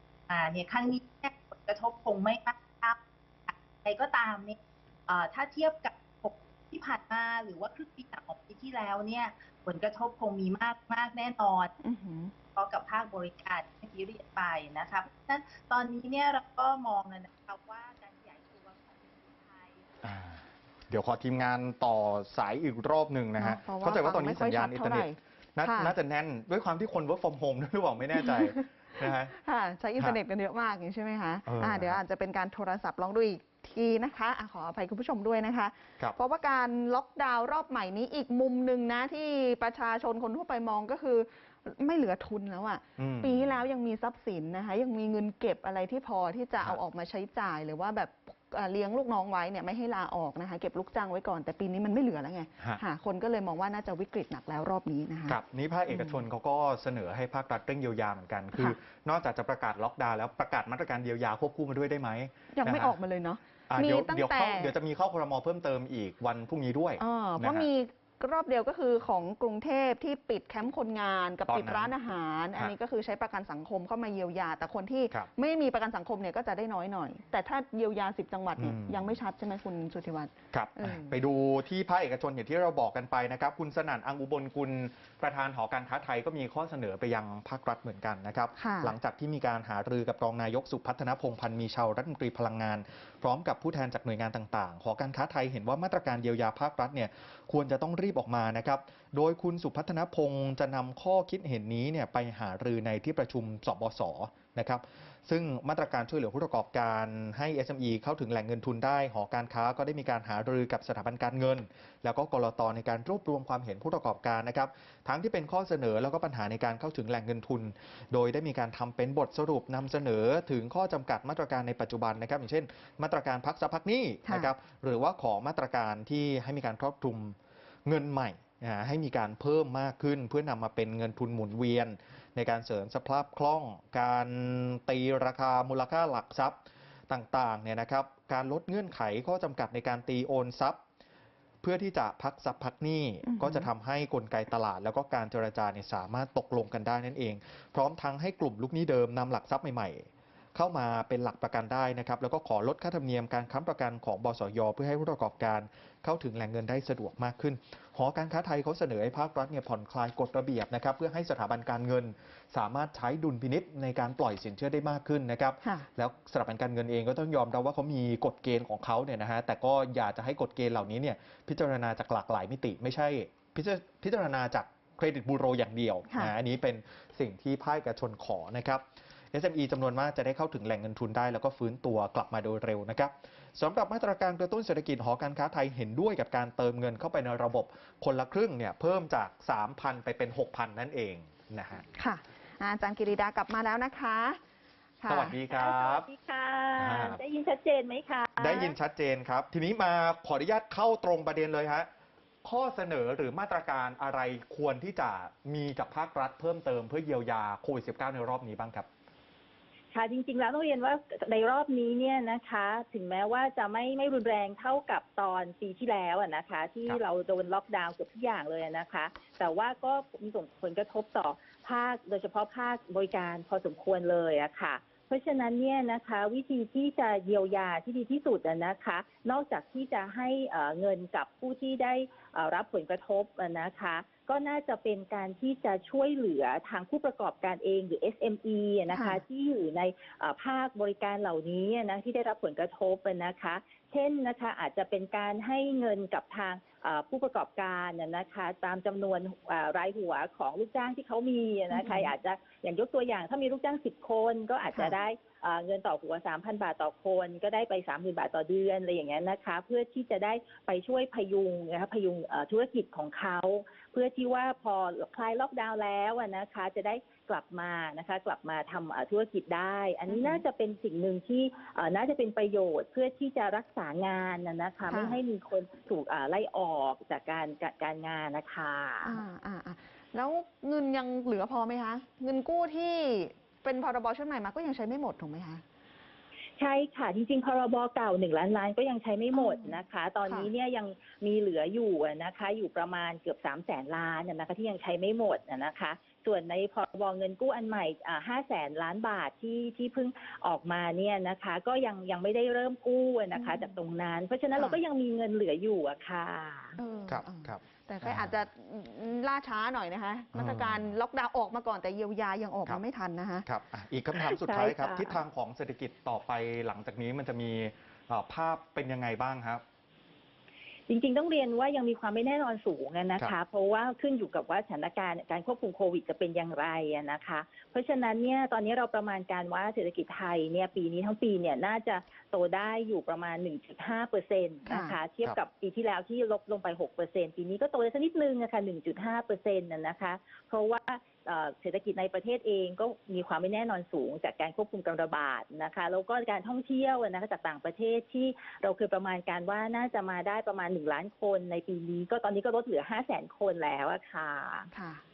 อ่าเนี่ยครั้งนี้เนี่ยผลกระทบคงไม่มากเท่าใครก็ตามเนี่ยเอ่อถ้าเทียบกับหกที่ผ่านมาหรือว่าครึ่งปีหลังของปีที่แล้วเนี่ย ผลกระทบคงมีมากมากแน่นอนอือหือเพราะกับภาคบริการที่เมื่อกี้เรียนไปนะคะเพราะฉะนั้นตอนนี้เนี่ยเราก็มองกันนะคะว่าการขยายตัวของประเทศไทยอ่าเดี๋ยวขอทีมงานต่อสายอีกรอบหนึ่งนะฮะเพราะว่าเข้าใจว่าตอนนี้ฟัสังญไม่ค่อยญาณชัดอินเท่าเทอร์ไหเน็ร่ตน่าค่ะน่าจะแน่นด้วยความที่คน work from home ด้วยหรือเปล่าไม่แน่ใจ นะฮะ ค่ะ ใช้อินเทอร์เน็ตกันเยอะมากอย่างนี้ใช่ไหมคะเอออ่าเดี๋ยวอาจจะเป็นการโทรศัพท์ลองดูอีกทีนะคะอะขออภัยคุณผู้ชมด้วยนะคะ ครับ เพราะว่าการล็อกดาวน์รอบใหม่นี้อีกมุมหนึ่งนะที่ประชาชนคนทั่วไปมองก็คือ ไม่เหลือทุนแล้วอะ อืม ปีที่แล้วยังมีทรัพย์สินนะคะ ยังมีเงินเก็บอะไรที่พอที่จะครับเอาออกมาใช้จ่ายหรือว่าแบบ เอ่อเลี้ยงลูกน้องไว้เนี่ยไม่ให้ลาออกนะคะเก็บลูกจ้างไว้ก่อนแต่ปีนี้มันไม่เหลือแล้วไงฮะค่ะคนก็เลยมองว่าน่าจะวิกฤตหนักแล้วรอบนี้นะคะ ครับนี่ภาคเอกชนเขาก็เสนอให้ภาครัฐเร่งเยียวยาเหมือนกัน คือ ค่ะ นอกจากจะประกาศล็อกดาวน์แล้วประกาศมาตรการเยียวยาควบคู่มาด้วยได้ไหมยังไม่นะฮะออกมาเลยเนาะ อะมีเดี๋ยวตั้งเดี๋ยวแต่เข้าเดี๋ยวจะมีเข้าครมเพิ่มเติมอีกวันพรุ่งนี้ด้วยอ่าเพราะนฮ มี รอบเดียวก็คือของกรุงเทพที่ปิดแคมป์คนงานกับตอนปิดนั้นร้านอาหาร อันนี้ก็คือใช้ประกันสังคมเข้ามาเยียวยา แต่คนที่ครับไม่มีประกันสังคมเนี่ยก็จะได้น้อยหน่อย แต่ถ้าเยียวยาสิบจังหวัดเนี่ยอืมยังไม่ชัดใช่ไหมคุณสุธิวัฒน์ครับเออไปดูที่ภาคเอกชนอย่างที่เราบอกกันไปนะครับ คุณสนั่นอังอุบลกุลประธานหอการค้าไทยก็มีข้อเสนอไปยังภาครัฐเหมือนกันนะครับค่ะหลังจากที่มีการหารือกับรองนายกสุพัฒนพงษ์พันธ์มีชาวรัฐมนตรีพลังงาน พร้อมกับผู้แทนจากหน่วยงานต่างๆหอการค้าไทยเห็นว่ามาตรการเยียวยาภาครัฐเนี่ยควรจะต้องรีบออกมานะครับ โดยคุณสุพัฒนพงษ์จะนำข้อคิดเห็นนี้เนี่ยไปหารือในที่ประชุมสบสนะครับ ซึ่งมาตรการช่วยเหลือผู้ประกอบการให้ SME เข้าถึงแหล่งเงินทุนได้ หอการค้าก็ได้มีการหารือกับสถาบันการเงิน แล้วก็กรตในการรวบรวมความเห็นผู้ประกอบการนะครับ ทั้งที่เป็นข้อเสนอแล้วก็ปัญหาในการเข้าถึงแหล่งเงินทุน โดยได้มีการทำเป็นบทสรุปนำเสนอถึงข้อจำกัดมาตรการในปัจจุบันนะครับ อย่างเช่น มาตรการพักทรัปพักนี้นะครับ หรือว่าขอมาตรการที่ให้มีการครอบคลุม เงินใหม่นะฮะให้มีการเพิ่มมากขึ้น เพื่อนำมาเป็นเงินทุนหมุนเวียน ในการเสริมสภาพคล่อง การตีราคามูลค่าหลักทรัพย์ต่างๆเนี่ยนะครับการลดเงื่อนไขข้อจำกัดในการตีโอนทรัพย์เพื่อที่จะพักทรัพย์พักหนี้อือหือก็จะทำให้กลไกตลาด แล้วก็การเจรจาเนี่ยสามารถตกลงกันได้นั่นเอง พร้อมทั้งให้กลุ่มลูกหนี้เดิมนำหลักทรัพย์ใหม่ๆ เข้ามาเป็นหลักประกันได้นะครับ แล้วก็ขอลดค่าธรรมเนียมการค้ำประกันของบสย เพื่อให้ผู้ประกอบการเข้าถึงแหล่งเงินได้สะดวกมากขึ้น หอการค้าไทยเขาเสนอให้ภาครัฐเนี่ยผ่อนคลายกฎระเบียบนะครับเพื่อให้สถาบันการเงิน สามารถใช้ดุลพินิษในการปล่อยสินเชื่อได้มากขึ้นนะครับค่ะแล้วสถาบันการเงินเองก็ต้องยอมรับว่าเขามีกฎเกณฑ์ของเขาเนี่ยนะฮะแต่ก็อยากจะให้กฎเกณฑ์เหล่านี้เนี่ยพิจารณาจากหลากหลายมิติ ไม่ใช่พิจารพิจารณาจากเครดิตบูโรอย่างเดียวค่ะนะอันนี้เป็นสิ่งที่ภาคเอกชนขอนะครับ SME จำนวนมากจะได้เข้าถึงแหล่งเงินทุนได้ แล้วก็ฟื้นตัวกลับมาโดยเร็วนะครับสำหรับมาตรการกระตุ้นเศรษฐกิจหอการค้าไทยเห็นด้วยกับการเติมเงินเข้าไปในระบบคนละครึ่งเนี่ยเพิ่มจาก 3,000 ไปเป็น 6,000 นั่นเองนะฮะค่ะ อาอาจารย์กิริดากลับมาแล้วนะคะค่ะสวัสดีครับ สวัสดีค่ะอ่าได้ยินชัดเจนไหมคะ ได้ยินชัดเจนครับ ทีนี้มาขออนุญาตเข้าตรงประเด็นเลยฮะ ข้อเสนอหรือมาตรการอะไรควรที่จะมีกับภาครัฐเพิ่มเติมเพื่อเยียวยาโควิด -19 ในรอบนี้บ้างครับ ค่ะจริงๆ แล้วต้องเรียนว่าในรอบนี้เนี่ยนะคะ ถึงแม้ว่าจะไม่ไม่รุนแรงเท่ากับตอนปีที่แล้วอะนะคะ ที่เราโดนล็อกดาวน์เกือบทุกอย่างเลยนะคะ แต่ว่าก็มีส่งผลกระทบต่อภาคโดยเฉพาะภาคบริการพอสมควรเลยอะค่ะ เพราะฉะนั้นเนี่ยนะคะวิธีที่จะเยียวยาที่ดีที่สุดอะนะคะ นอกจากที่จะให้เงินกับผู้ที่ได้รับผลกระทบนะคะ ก็น่าจะเป็นการที่จะช่วยเหลือทางผู้ประกอบการเองหรือ SME อะนะคะค่ะที่อยู่ในเอ่อภาคบริการเหล่านี้อะนะที่ได้รับผลกระทบอะนะคะ เช่นนะคะอาจจะเป็นการให้เงินกับทางเอ่อผู้ประกอบการน่ะนะคะตามจำนวนเอ่อรายหัวของลูกจ้างที่เขามีอะนะคะอืมอาจจะอย่างยกตัวอย่างถ้ามีลูกจ้าง 10 คนก็อาจจะค่ะได้เอ่อเงินต่อหัว 3,000 บาทต่อคน ก็ได้ไป 30,000 บาทต่อเดือนอะไรอย่างเงี้ยนะคะ เพื่อที่จะได้ไปช่วยพยุงนะคะพยุงเอ่อธุรกิจของเขา เพื่อที่ว่าพอคลายล็อกดาวน์แล้วอะนะคะ จะได้กลับมานะคะ กลับมาทำเอ่อธุรกิจได้ อันนี้อือฮึน่าจะเป็นสิ่งหนึ่งที่เอ่อน่าจะเป็นประโยชน์เพื่อที่จะรักษางานนะนะคะค่ะไม่ให้มีคนถูกอ่าไล่ออกจากการการการงานนะคะอ่าอ่าอ่าแล้วเงินยังเหลือพอไหมคะ เงินกู้ที่เป็นพรบชุดใหม่มาก็ยังใช้ไม่หมดถูกไหมคะ ใช่ค่ะ จริงๆ พรบเก่าหนึ่งล้านล้านก็ยังใช้ไม่หมดนะคะ ตอนนี้ค่ะเนี่ยยังมีเหลืออยู่อะนะคะ อยู่ประมาณเกือบสามแสนล้านอะนะคะที่ยังใช้ไม่หมดอะนะคะ ส่วนในพรบเงินกู้อันใหม่ห้าแสนล้านบาทที่ที่เพิ่งออกมาเนี่ยนะคะ ก็ยังยังไม่ได้เริ่มกู้อะนะคะอืมจากตรงนั้น เพราะฉะนั้นค่ะเราก็ยังมีเงินเหลืออยู่อะค่ะเออครับเออครับ แต่แค่อาจจะล่าช้าหน่อยนะคะมาตรการล็อกดาวน์ออกมาก่อนแต่เยียวยายังออกครัมาบไม่ทันนะคะครับอะอีกคำถามสุดท้ายครับใช่ค่ะทิศทางของเศรษฐกิจต่อไปหลังจากนี้มันจะมีเอ่อภาพเป็นยังไงบ้างครับ จริงๆ ต้องเรียนว่ายังมีความไม่แน่นอนสูงอะนะครัคะบเพราะว่าขึ้นอยู่กับว่าสถานการณ์การควบคุมโควิดจะเป็นอย่างไรอะนะคะ เพราะฉะนั้นเนี่ยตอนนี้เราประมาณการว่าเศรษฐกิจไทยเนี่ยปีนี้ทั้งปีเนี่ยน่าจะโตได้อยู่ประมาณ 1.5เปอร์เซ็นต์นะคะค่ะเทียบกับปีที่แล้วที่ลบลงไป6เปอร์เซ็นต์ปีนี้ก็โตได้สักนิดนึงอะค่ะ1.5เปอร์เซ็นต์นะคะ เพราะว่า เอ่อเศรษฐกิจในประเทศเองก็มีความไม่แน่นอนสูงจากการควบคุมการระบาดนะคะแล้วก็การท่องเที่ยวนะคะจากต่างประเทศที่เราเคยประมาณการว่าน่าจะมาได้ประมาณ1ล้านคนในปีนี้ ก็ตอนนี้ก็ลดเหลือ5 0 0 0 0 0คนแล้วอะค่ะค่ะ